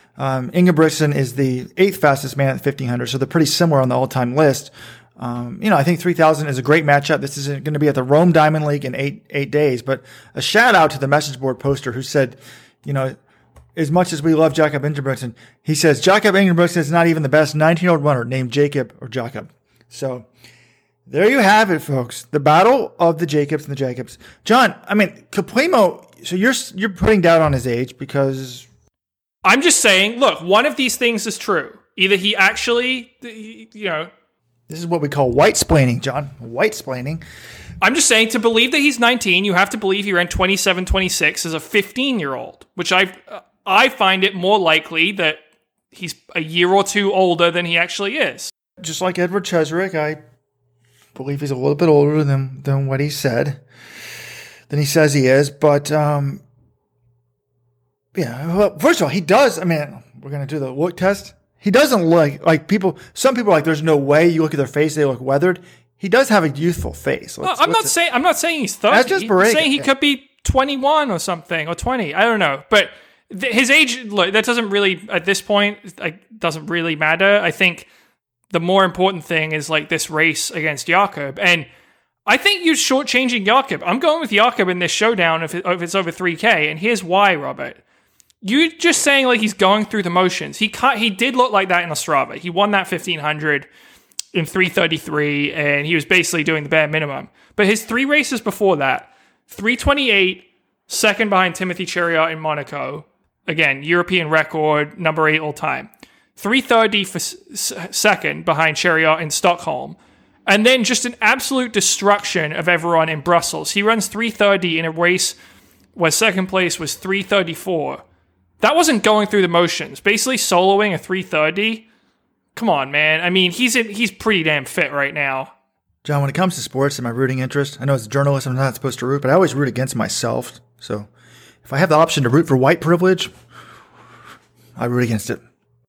Um, Ingebrigtsen is the eighth fastest man at 1500, so they're pretty similar on the all-time list. Um, you know, I think 3000 is a great matchup. This is going to be at the Rome Diamond League in eight eight days. But a shout out to the message board poster who said, you know, as much as we love Jakob Ingebrigtsen, he says Jakob Ingebrigtsen is not even the best 19 year old runner named Jacob or Jacob. So there you have it, folks. The battle of the Jacobs and the Jacobs. John, I mean, Kiplimo, so you're, you're putting doubt on his age because. I'm just saying, look, one of these things is true. Either he actually, you know. This is what we call white splaining, John. White splaining. I'm just saying to believe that he's 19, you have to believe he ran 27 26 as a 15 year old, which I I find it more likely that he's a year or two older than he actually is. Just like Edward Cheserek, I believe he's a little bit older than than what he said, than he says he is. But um, Yeah. Well, first of all, he does. I mean, we're gonna do the look test. He doesn't look like people. Some people are like, there's no way. You look at their face, they look weathered. He does have a youthful face. Let's- I'm not saying I'm not saying he's 30. That's just I'm Barega, saying he yeah. could be 21 or something or 20. I don't know, but th- his age look that doesn't really at this point like doesn't really matter. I think the more important thing is like this race against Jakob and. I think you're shortchanging Jakob. I'm going with Jakob in this showdown if, it, if it's over 3K, and here's why, Robert. You're just saying like he's going through the motions. He can't, he did look like that in Ostrava. He won that 1500 in 333, and he was basically doing the bare minimum. But his three races before that 328, second behind Timothy Cheruiyot in Monaco. Again, European record, number eight all time. 330 for s- second behind Cheruiyot in Stockholm. And then just an absolute destruction of everyone in Brussels. He runs 330 in a race where second place was 334. That wasn't going through the motions. Basically soloing a 330. Come on, man. I mean, he's in, he's pretty damn fit right now. John, when it comes to sports and my rooting interest, I know as a journalist I'm not supposed to root, but I always root against myself. So if I have the option to root for white privilege, I root against it.